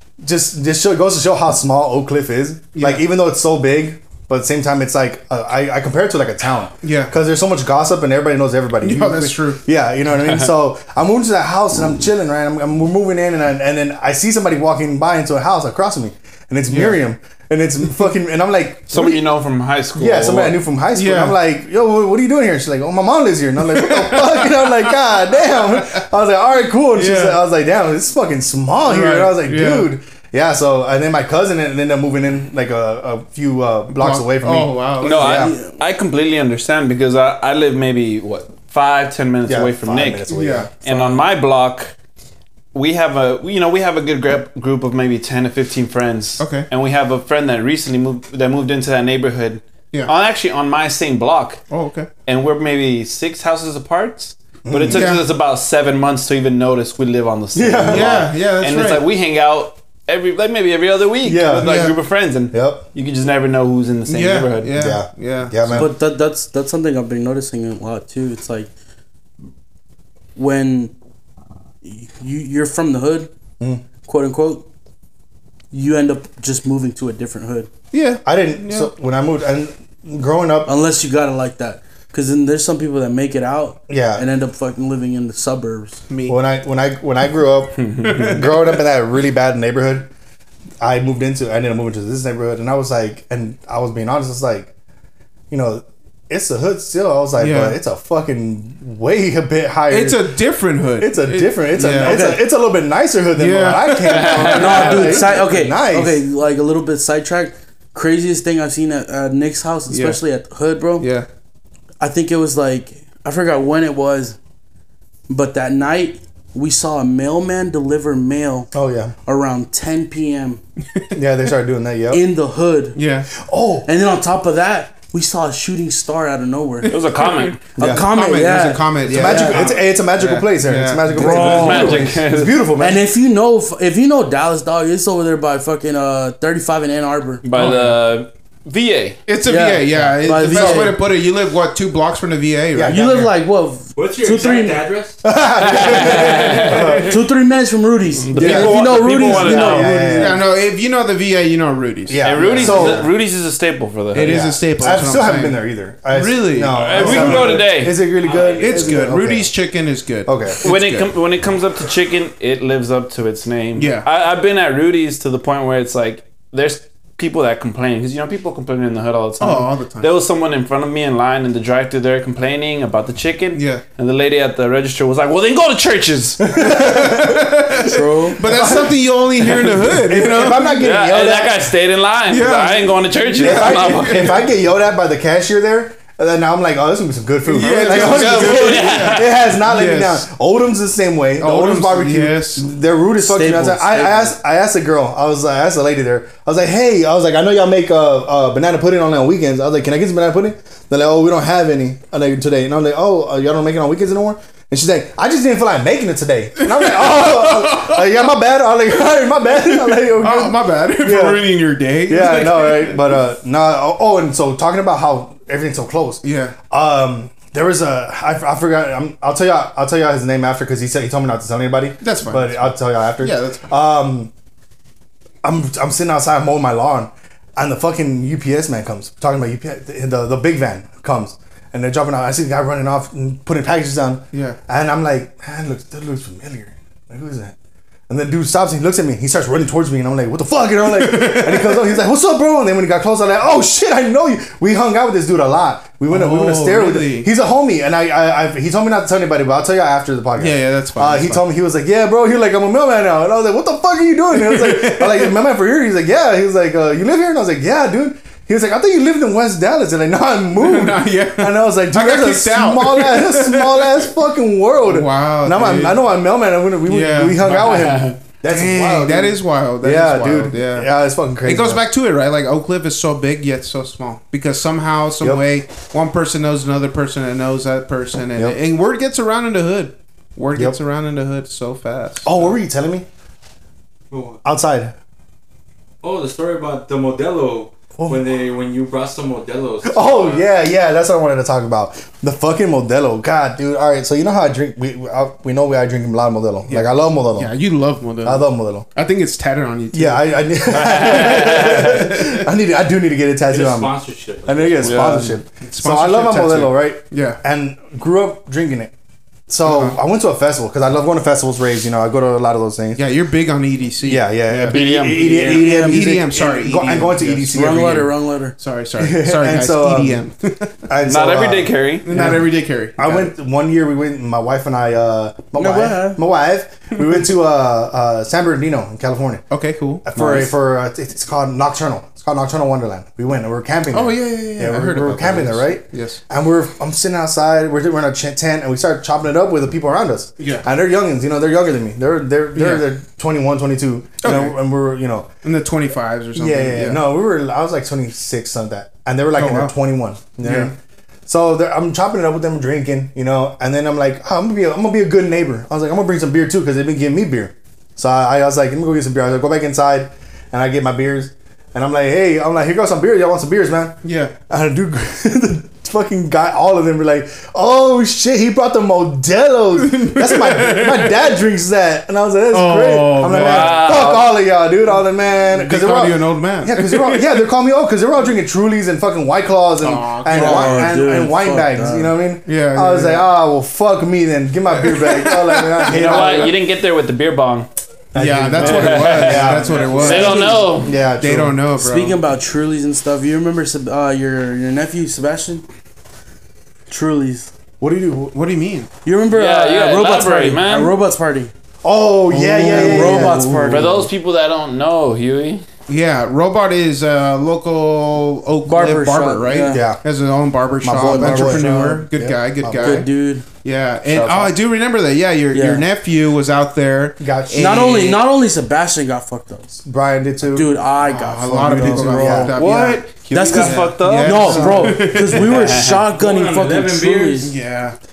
just just show, goes to show how small Oak Cliff is. Like even though it's so big, but at the same time it's like uh, I I compare it to like a town. Yeah. because there's so much gossip and everybody knows everybody. Yeah, that's true. Yeah, you know what I mean. so I moved to that house and I'm chilling right. I'm, I'm we're moving in and I, and then I see somebody walking by into a house across from me, and it's Miriam. And it's fucking, and I'm like, Somebody you know from high school. yeah, somebody I knew from high school. Yeah. I'm like, yo, what, what are you doing here? She's like, oh, my mom lives here. And I'm like, what the fuck? And I'm like, god damn. I was like, all right, cool. And she's Yeah. like, I was like, damn, it's fucking small here. And I was like, Right, yeah. dude. Yeah, so and then my cousin ended up moving in like a, a few uh, blocks away from me. Oh wow. No, Yeah. I I completely understand because I, I live maybe what five ten minutes Yeah, away from five Nick, minutes away, Yeah. and on my block, we have a you know we have a good group group of maybe ten to fifteen friends. Okay. and we have a friend that recently moved that moved into that neighborhood. Yeah. on actually on my same block, Oh okay. and we're maybe six houses apart. But it took Yeah. us about seven months to even notice we live on the same Yeah. block. Yeah, yeah, that's and right. it's like we hang out every like maybe every other week Yeah. with like Yeah. a group of friends, and Yep. you can just never know who's in the same Yeah, neighborhood. yeah, Yeah. yeah, Yeah, man. But that, that's that's something I've been noticing a lot too. It's like when you you're from the hood, mm. quote unquote, you end up just moving to a different hood yeah. I didn't. So when I moved and growing up, unless you got it like that. Because then there's some people that make it out, Yeah. and end up fucking living in the suburbs. Me. when I when I when I grew up, growing up in that really bad neighborhood, I moved into. I ended up moving to this neighborhood, and I was like, and I was being honest. It's like, you know, it's a hood still. I was like, Yeah. but it's a fucking way a bit higher. It's a different hood. it's a It- different. It's yeah. a it's a it's a little bit nicer hood than Yeah. what I came from. No, dude. It's Side, okay, nice. okay. Like a little bit sidetracked. Craziest thing I've seen at uh, Nick's house, especially at the hood, bro. Yeah. I think it was like I forgot when it was, But that night, we saw a mailman deliver mail Oh yeah, around 10 p.m. yeah. They started doing that. Yep. in the hood. Yeah. oh, And then on top of that, we saw a shooting star out of nowhere. It was a comet. A comet, Comet. yeah. There's a comment. Yeah. magical. Yeah. It's, it's a magical Yeah. place there. It's a magical Bro. place. Magic. It's beautiful, man. And if you know, if you know Dallas, dog, it's over there by fucking uh 35 in Ann Arbor. By the VA. It's a Yeah. VA. Yeah. It's By the best VA. way to put it. You live what two blocks from the VA, Yeah, right? You live like what? What's your two, exact three, address? two, three minutes from Rudy's. The Yeah, people if you know want- the people Rudy's, wanna you know know. Yeah, yeah, Rudy's. yeah. Yeah, no. If you know the VA, you know Rudy's. yeah, And Rudy's, So- is a, Rudy's is a staple for the It hood. is Yeah. a staple. I that's what still I'm haven't saying. been there either. I, Really? No. Uh, we can go today. Is it really good? It's Is it good. Okay. Rudy's chicken is good. Okay. when it good. com- when it comes up to chicken, it lives up to its name. Yeah. I, I've been at Rudy's to the point where it's like there's people that complain because you know people complain in the hood all the time. Oh, all the time. There was someone in front of me in line in the drive-thru there complaining about the chicken. Yeah. And the lady at the register was like, "Well, then go to Church's." Bro. But that's something you only hear in the hood. You know, If know. I'm not getting yeah, yelled and that guy stayed in line. Yeah. I ain't going to Church's. if I'm I, not- if I get yelled at by the cashier there, then now I'm like, oh, this is gonna be some good food. Yeah, Like, oh, is good good food. food. It has not let Yes. me down. Odom's the same way. The Odom's, Odom's barbecue. yes. They're rude as fuck. you know what I'm saying? I, I asked, I asked a girl. I was, like, I asked a lady there. I was like, hey, I was like, I know y'all make uh, uh banana pudding on on weekends. I was like, can I get some banana pudding? They're like, oh, we don't have any uh, like, today. And I'm like, oh, uh, y'all don't make it on weekends anymore. And she's like, I just didn't feel like making it today. And I'm like, oh, uh, yeah, my bad. I'm like, all right, my bad. I'm like, Oh, my bad for Yeah. ruining your day. Yeah, I know, right? But uh, no. Oh, oh, and so talking about how everything's so close. Yeah. Um, there was a I, I forgot. I'm, I'll tell you. I'll tell you his name after because he said he told me not to tell anybody. That's fine, But that's I'll tell you after. Yeah, that's fine. Um, I'm I'm sitting outside mowing my lawn, and the fucking UPS man comes talking about UPS. The the, the big van comes. And they're dropping out. I see the guy running off and putting packages down. Yeah. And I'm like, man, looks that looks familiar. Like, who is that? And then dude stops and he looks at me. He starts running towards me, and I'm like, "What the fuck?" You know, like, and he comes up. He's like, "What's up, bro?" And then when he got close, I'm like, "Oh shit, I know you." We hung out with this dude a lot. We went, to, we went to Oh, stare with him. He's a homie, and I, I, I, he told me not to tell anybody, but I'll tell you after the podcast. Yeah, yeah, that's fine, Uh, that's he fine. told me he was like, "Yeah, bro." He was like, "I'm a mailman now," and I was like, "What the fuck are you doing?" And I was like, "I'm like mailman for here." He's like, "Yeah." He was like, uh, "You live here?" And I was like, "Yeah, dude." He was like, "I thought you lived in West Dallas," and like, "No, I moved." Nah, yeah. And I was like, "Dude, I got that's a out. small ass, small ass fucking world." Wow, Now I'm. I know I'm mailman. I went, we, Yeah. we hung out with him. That's Dang, wild. that dude. is wild. That yeah, is wild. dude. Yeah. Yeah. it's fucking crazy. It goes man. back to it, right? Like Oak Cliff is so big yet so small because somehow, some Yep. way, one person knows another person that knows that person, and, Yep. and word gets around in the hood. Word Yep. gets around in the hood so fast. Oh, what were you telling me? Oh, Outside. oh, the story about the Modelo Oh. when they when you brought some Modelos. Oh yeah, yeah. That's what I wanted to talk about. The fucking Modelo. God, dude. All right. So you know how I drink? We we, I, we know we I drink a lot of Modelo. Like I love Modelo. Yeah, you love Modelo. I love Modelo. I think it's tattered on you. Too. Yeah, I I need, I need I do need to get it Get tattooed a on me. sponsorship. I need to get a sponsorship. So I love my Sponsorship Modelo, right? Yeah. And grew up drinking it. So Uh-huh. I went to a festival because I love going to festivals, raves. You know, I go to a lot of those things. Yeah, you're big on EDC. Yeah, yeah, yeah. EDM. EDM, EDM, music. EDM, sorry, And go- I'm going to yes. EDC. Wrong every letter, year. wrong letter. Sorry, sorry, sorry, And guys. so, um, EDM. And Not so, every uh, day, Carrie. Not every day, Carrie. I went one year. We went. My wife and I. Uh, my No, wife. what? My wife. We went to uh, uh, San Bernardino in California Okay, cool. for Nice. for uh, it's, called Nocturnal. It's called Nocturnal Wonderland. We went and we were camping. Oh there. yeah, yeah, yeah. I we heard we were camping there, right? Yes. And we're I'm sitting outside. We're, we're in a tent and we start chopping it up with the people around us. Yeah. And they're youngins. You know, they're younger than me. They're they're they're, Yeah. they're 21, 22. You know, Okay. and we're you know In the 25s or something. yeah, yeah, yeah. No, we were. I was like 26, something like that, and they were like Oh, in wow. their 21. You know? Yeah. So I'm chopping it up with them, drinking, you know, and then I'm like, oh, I'm gonna be, a, I'm gonna be a good neighbor. I was like, I'm gonna bring some beer too, because they've been giving me beer. So I, I was like, let me go get some beer. I was like, go back inside, and I get my beers, and I'm like, hey, I'm like, here goes some beer. Y'all want some beers, man? Yeah. And dude, the fucking guy, all of them were like, "Oh shit, he brought the Modelo's. That's my my dad drinks that." And I was like, "That's Oh, great." I'm like, man. "Man, fuck all of y'all, dude. All the man, They they're called all- you an old man. Yeah, because they're all, yeah, they're calling me old because they're all drinking Trulies and fucking White Claws and Aw, and, come wine, and, dude, and wine bags. that. You know what I mean? Yeah, I was yeah, like, "Ah, well, fuck me then. Give my beer back." Like, "Man, I hate You know what? that." You didn't get there with the beer bong. Yeah, that's what it was. Yeah. That's what it was. They don't know. Yeah, They don't know, bro. Speaking about Trulies and stuff, you remember uh, your your nephew Sebastian? Trulies. What do you do? What do you mean? You remember Yeah, uh, you at Robots elaborate, Party? man. At Robots Party. Oh yeah, yeah, yeah, yeah. Robots Party. For those people that don't know, Huey, Yeah, Robot is a local Oak Barber Cliff barber, shop, right? yeah. Yeah. Has his own barber shop, boy, my boy. entrepreneur. Shop. Good Yeah. guy, good My guy. Good dude. Yeah, and Shout oh. I do remember that. Yeah, your your nephew was out there. Got you. Not only not only Sebastian got fucked up, Brian did too. dude. I oh, got a fucked lot of people got bro. fucked up. What? That's got 'cause- fucked up. Yeah. No, bro, because we were shotgunning fucking 11 beers. Yeah,